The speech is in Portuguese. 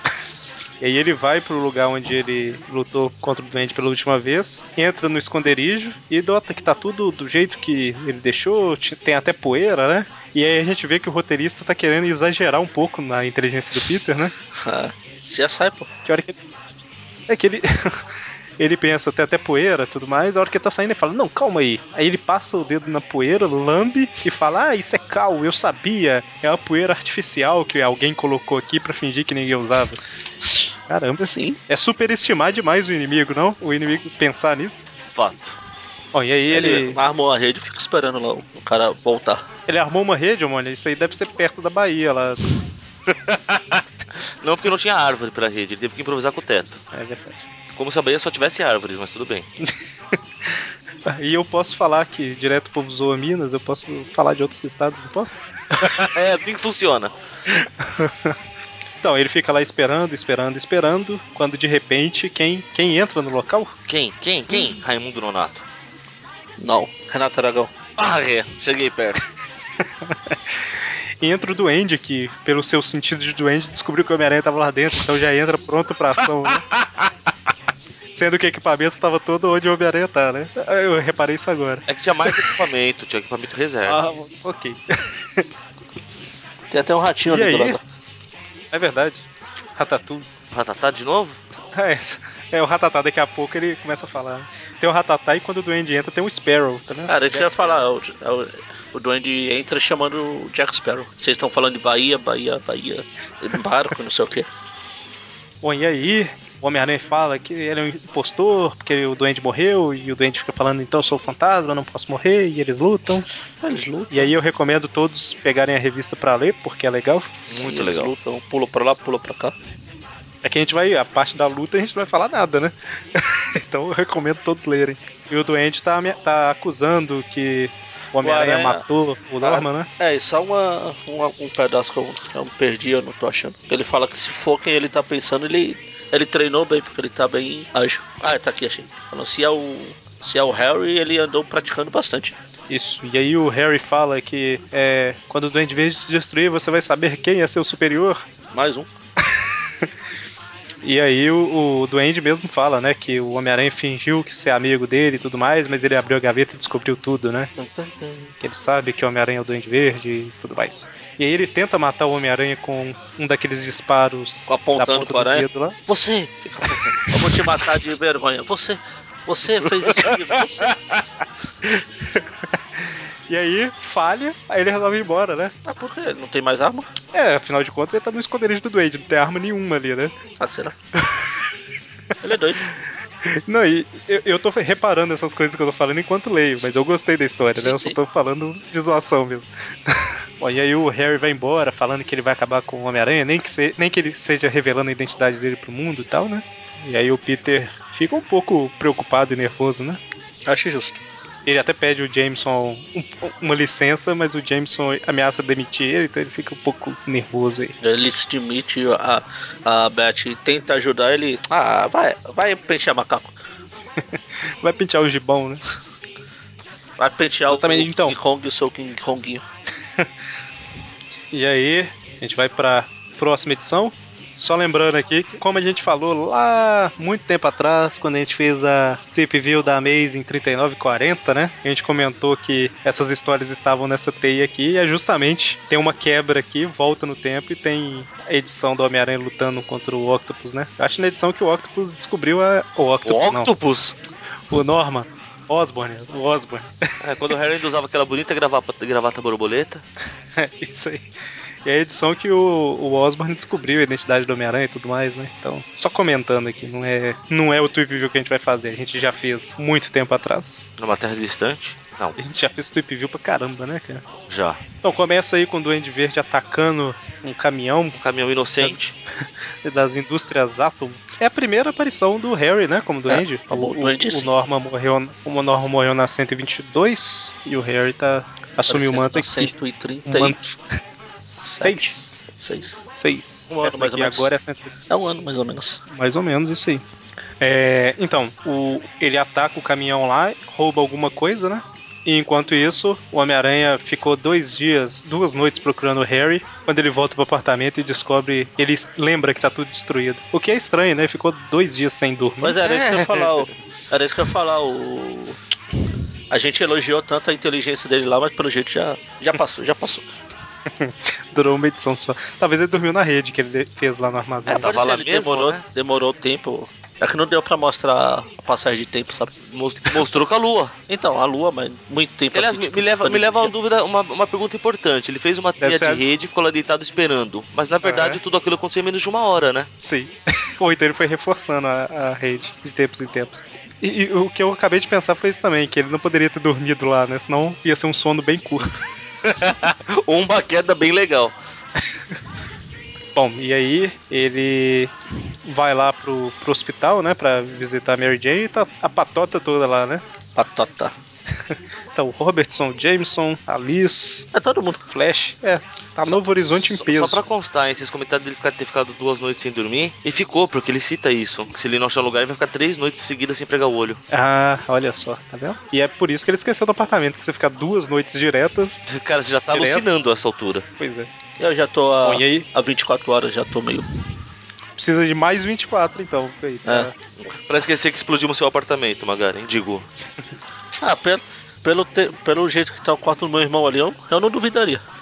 E aí ele vai pro lugar onde ele lutou contra o doente pela última vez, entra no esconderijo e nota que tá tudo do jeito que ele deixou, tem até poeira, né? E aí a gente vê que o roteirista tá querendo exagerar um pouco na inteligência do Peter, né? Se sai, pô. Que hora que ele... É que ele. ele pensa, tem até poeira tudo mais, a hora que ele tá saindo, ele fala, não, calma aí. Aí ele passa o dedo na poeira, lambe e fala, ah, isso é cal, eu sabia. É uma poeira artificial que alguém colocou aqui pra fingir que ninguém usava. Caramba, Sim. é superestimar demais o inimigo, não? O inimigo pensar nisso. Fato. Bom, e aí Ele, ele, armou a rede e fica esperando lá o o cara voltar. ele armou uma rede, mano. Isso aí deve ser perto da Bahia lá. Não, porque não tinha árvore pra rede, ele teve que improvisar com o teto. É verdade. Como se a Bahia só tivesse árvores, mas tudo bem. E eu posso falar que direto o povo zoa Minas, eu posso falar de outros estados, não posso? é assim que funciona. Então, ele fica lá esperando, esperando, esperando, quando de repente, quem, quem entra no local? Quem? Quem? Quem? Raimundo Nonato. Não, Renato Aragão. Ah, é. Cheguei perto. Entra o Duende, que, pelo seu sentido de Duende, descobriu que o Homem-Aranha tava lá dentro, então já entra pronto pra ação, né? Sendo que o equipamento tava todo onde o Homem-Aranha tá, né? Eu reparei isso agora. É que tinha mais equipamento, tinha equipamento reserva. Ah, ok. Tem até um ratinho E ali do aí? lado. É verdade. Ratatouille. Ratatá de novo? É, é, o Ratatá daqui a pouco ele começa a falar. né? Tem o Ratatá e quando o Duende entra tem o Sparrow, tá vendo? Cara, eu ia falar, o, é o, o Duende entra chamando o Jack Sparrow. Vocês estão falando de Bahia, Bahia, Bahia, barco, não sei o que. Bom, e aí, o Homem-Aranha fala que ele é um impostor, porque o Duende morreu, e o Duende fica falando, então eu sou o fantasma, não posso morrer, e eles lutam. Eles lutam. E aí eu recomendo todos pegarem a revista pra ler, porque é legal. Muito eles legal. lutam, pula pra lá, pula pra cá. É que a gente vai, a parte da luta a gente não vai falar nada, né? então eu recomendo todos lerem. E o Duende tá, tá acusando que o Homem-Aranha Aranha- matou o Norman, né? É, e só uma, uma- um pedaço que eu, que eu perdi, eu não tô achando. Ele fala que se for quem ele tá pensando, ele, ele treinou bem, porque ele tá bem ágil. Ah, tá aqui, achei. Falando, se é o. Se é o Harry, ele andou praticando bastante. Isso. E aí o Harry fala que é, quando o Duende Verde te destruir, você vai saber quem é seu superior. Mais um. E aí o, o Duende mesmo fala, né, que o Homem-Aranha fingiu que ser amigo dele e tudo mais, mas ele abriu a gaveta e descobriu tudo, né? Tum, tum, tum. Que ele sabe que o Homem-Aranha é o Duende Verde e tudo mais. E aí ele tenta matar o Homem-Aranha com um daqueles disparos Apontando da aranha. do dedo lá. Você! Vou te matar de vergonha. Você! Você fez isso comigo. Você! E aí falha, aí ele resolve ir embora, né? Ah, por quê? Não tem mais arma? É, afinal de contas ele tá no esconderijo do Duende, não tem arma nenhuma ali, né? Ah, será? Ele é doido. Não, e eu, eu tô reparando essas coisas que eu tô falando enquanto leio, mas eu gostei da história, Sim, né? Eu sim. só tô falando de zoação mesmo. Bom, e aí o Harry vai embora falando que ele vai acabar com o Homem-Aranha, nem, que se- nem que ele seja revelando a identidade dele pro mundo e tal, né? E aí o Peter fica um pouco preocupado e nervoso, né? Acho justo. Ele até pede o Jameson um- uma licença, mas o Jameson ameaça demitir ele, então ele fica um pouco nervoso aí. Ele se demite, a, a Beth tenta ajudar ele. Ah, vai, vai pentear macaco. Vai pentear o gibão, né? Vai pentear Exatamente, o então. King Kong e o seu King Konguinho. E aí, a gente vai pra próxima edição. Só lembrando aqui que, como a gente falou lá muito tempo atrás, quando a gente fez a Trip View da Amazing 3940, né? A gente comentou que essas histórias estavam nessa teia aqui e é justamente tem uma quebra aqui, volta no tempo e tem a edição do Homem-Aranha lutando contra o Octopus, né? Acho na edição que o Octopus descobriu a. O O Octopus, não. Octopus? O Norman. Osborne, o Osborne. É, quando o Harry usava aquela bonita gravata, gravata borboleta. É, isso aí. E a edição que o, o Osborne descobriu a identidade do Homem-Aranha e tudo mais, né? Então, só comentando aqui, não é, não é o Tweep View que a gente vai fazer, a gente já fez muito tempo atrás. Numa terra distante. Não, A gente já fez Tweep View pra caramba, né, cara? já. Então começa aí com o Duende Verde atacando um caminhão Um caminhão inocente. das indústrias Atom. É a primeira aparição do Harry, né, como Duende. como Duende, o sim. Norma morreu, o Norma morreu na 122 e o Harry tá assumiu o manto aqui. 130 Um manto. Seis. Seis. Seis. Um ano, Essa mais ou menos. agora é 100 É um ano mais ou menos. Mais ou menos isso aí. É, então, o, ele ataca o caminhão lá, rouba alguma coisa, né? E enquanto isso, o Homem-Aranha ficou dois dias, duas noites procurando o Harry. Quando ele volta pro apartamento e descobre, ele lembra que tá tudo destruído. O que é estranho, né? Ficou dois dias sem dormir. Mas era isso que eu ia falar. o- Era isso que eu ia falar. O... A gente elogiou tanto a inteligência dele lá, mas pelo jeito já, já passou, já passou. Durou uma edição só. Talvez ele dormiu na rede que ele fez lá no armazém. É, tava lá mesmo, demorou, né? demorou tempo. É que não deu pra mostrar a passagem de tempo, sabe? Mos- Mostrou com a lua. Então, a lua, mas muito tempo Aliás, assim, me, tipo, me leva, me leva a uma dúvida, uma, uma pergunta importante. Ele fez uma trilha de ser- rede e ficou lá deitado esperando. Mas na verdade Aham. tudo aquilo aconteceu em menos de uma hora, né? Sim. Ou então ele foi reforçando a, a rede de tempos em tempos. E, e o que eu acabei de pensar foi isso também, que ele não poderia ter dormido lá, né? Senão ia ser um sono bem curto. Ou uma queda bem legal. Bom, e aí ele vai lá pro, pro hospital, né? Pra visitar a Mary Jane e tá a patota toda lá, né? Patota. Tá o Robertson, Jameson, a Liz, É todo mundo. Flash. É, tá Novo Horizonte em peso. Só pra constar, esses comentários dele ficar, ter ficado duas noites sem dormir. E ficou, porque ele cita isso. Que se ele não achar lugar, ele vai ficar três noites seguidas sem pregar o olho. Ah, olha só, tá vendo? E é por isso que ele esqueceu do apartamento, que você fica duas noites diretas. Cara, você já tá Direto. alucinando a essa altura. Pois é. Eu já tô há, Bom, e aí? há 24 horas, já tô meio. Precisa de mais 24, então. Aí, tá. Pra esquecer que explodimos seu apartamento, Magaren. Digo. Ah, pelo, pelo, te- pelo jeito que tá o quarto do meu irmão ali, eu, eu não duvidaria.